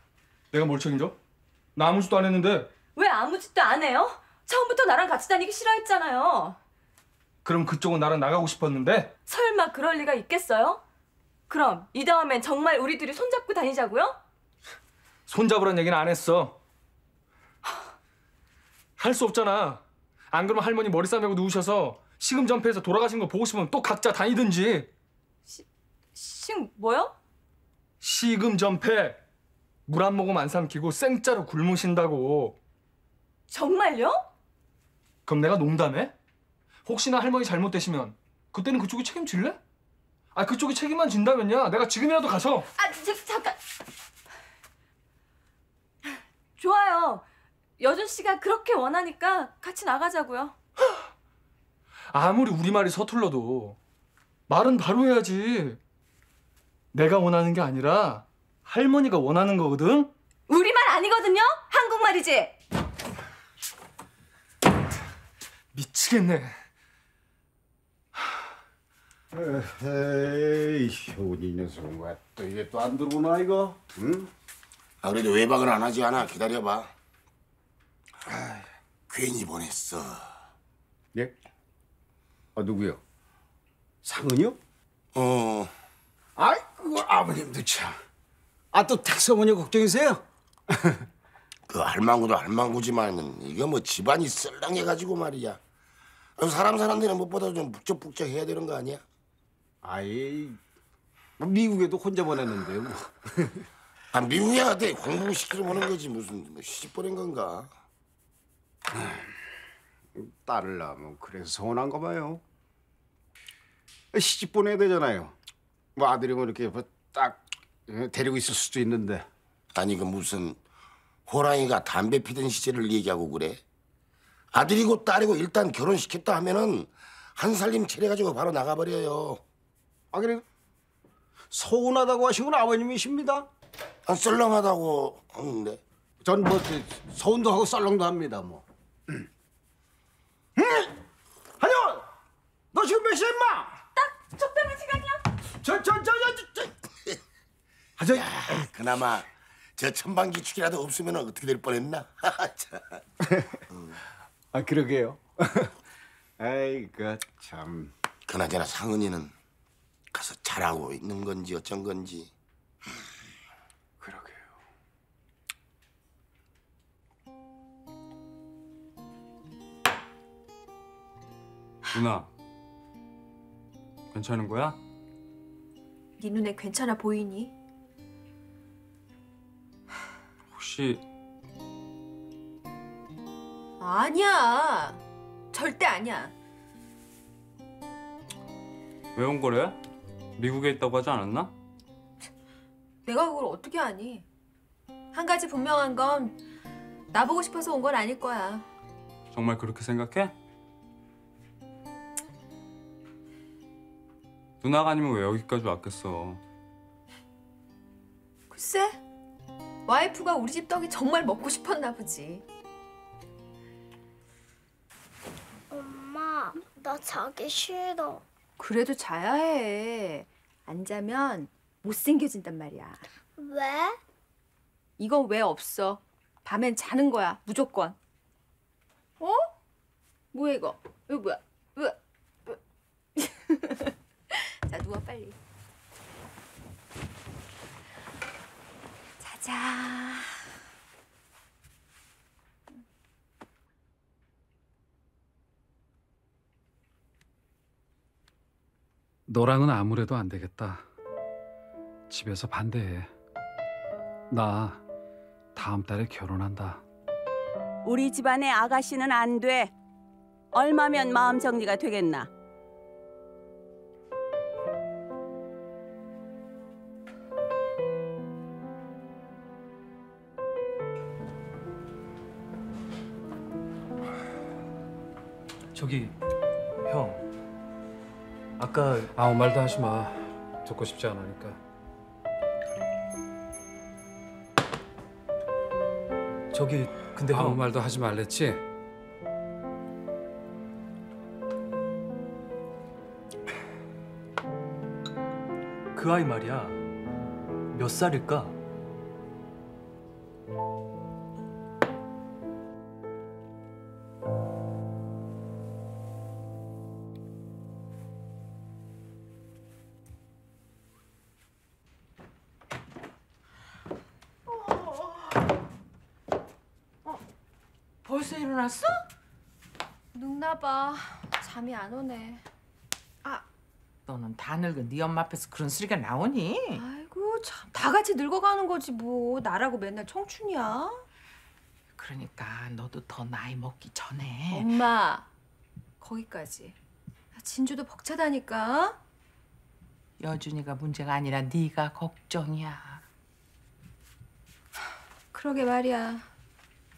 내가 뭘 책임져? 나 아무 짓도 안 했는데 왜 아무 짓도 안 해요? 처음부터 나랑 같이 다니기 싫어했잖아요. 그럼 그쪽은 나랑 나가고 싶었는데 설마 그럴 리가 있겠어요? 그럼 이 다음엔 정말 우리 둘이 손잡고 다니자고요? 손잡으란 얘기는 안 했어 할 수 없잖아 안 그러면 할머니 머리 싸매고 누우셔서 시금 전폐해서 돌아가신 거 보고 싶으면 또 각자 다니든지 식 뭐요? 시금 전폐 물 한 모금 안 삼키고 생짜로 굶으신다고 정말요? 그럼 내가 농담해? 혹시나 할머니 잘못되시면 그때는 그쪽이 책임질래? 아 그쪽이 책임만 진다면야 내가 지금이라도 가서 아, 저, 잠깐. 좋아요. 여준 씨가 그렇게 원하니까 같이 나가자고요. 아무리 우리말이 서툴러도 말은 바로 해야지 내가 원하는 게 아니라 할머니가 원하는 거거든 우리말 아니거든요? 한국말이지? 미치겠네 에이, 효니 녀석은 왜또 이게 또 안 들어오나 이거? 응? 아 그래도 외박을 안 하지 않아 기다려봐 아, 괜히 보냈어 예? 아 누구요? 상은이요? 어 아이 그 아버님도 참. 아 또 탁서머니 걱정이세요? 그 할망구도 할망구지만 이게 뭐 집안이 썰렁해가지고 말이야 아, 사람 사는 데는 무엇보다 좀 북적북적 해야 되는 거 아니야? 아이 뭐 미국에도 혼자 보냈는데요. 뭐. 아 미국에 가대 공부시키러 보는 거지 무슨 뭐 시집 보낸 건가? 딸을 낳으면 그래서 서운한가 봐요. 시집 보내야 되잖아요. 뭐 아들이면 이렇게 뭐딱 데리고 있을 수도 있는데. 아니 그 무슨 호랑이가 담배 피던 시절을 얘기하고 그래? 아들이고 딸이고 일단 결혼시켰다 하면은 한 살림 차려가지고 바로 나가버려요. 아 그래 서운하다고 건 아버님이십니다. 아, 썰렁하다고 하는데 전뭐 서운도 하고 썰렁도 합니다 뭐. 응? 한영, 너 지금 몇 시야 임마? 딱 적당한 시간이야. 저저저저 저. 아, 저, 그나마 저 천방지 축이라도 없으면 어떻게 될 뻔했나? 참. 아 그러게요. 그 참. 그나저나 상은이는 가서 잘하고 있는 건지 어쩐 건지 그러게요. 누나 괜찮은 거야? 네 눈에 괜찮아 보이니? 혹시 아니야. 절대 아니야. 왜 온 거래? 미국에 있다고 하지 않았나? 내가 그걸 어떻게 아니? 한 가지 분명한 건 나보고 싶어서 온 건 아닐 거야. 정말 그렇게 생각해? 누나가 아니면 왜 여기까지 왔겠어? 글쎄, 와이프가 우리 집 떡이 정말 먹고 싶었나 보지. 엄마, 나 자기 싫어. 그래도 자야 해. 안 자면 못생겨진단 말이야. 왜? 이건 왜 없어? 밤엔 자는 거야, 무조건. 어? 뭐야 이거? 이거 뭐야? 자, 누워 빨리. 자자. 너랑은 아무래도 안 되겠다. 집에서 반대해. 나 다음 달에 결혼한다. 우리 집안의 아가씨는 안 돼. 얼마면 마음 정리가 되겠나? 저기 형 아까 아무 말도 하지 마. 듣고 싶지 않으니까. 저기 근데 아무 형 말도 하지 말랬지? 그 아이 말이야 몇 살일까? 벌써 일어났어? 늙나 봐. 잠이 안 오네. 너는 다 늙은 네 엄마 앞에서 그런 소리가 나오니? 아이고 참. 다 같이 늙어가는 거지 뭐. 나라고 맨날 청춘이야. 그러니까 너도 더 나이 먹기 전에 엄마. 거기까지. 나 진주도 벅차다니까. 여준이가 문제가 아니라 네가 걱정이야. 그러게 말이야.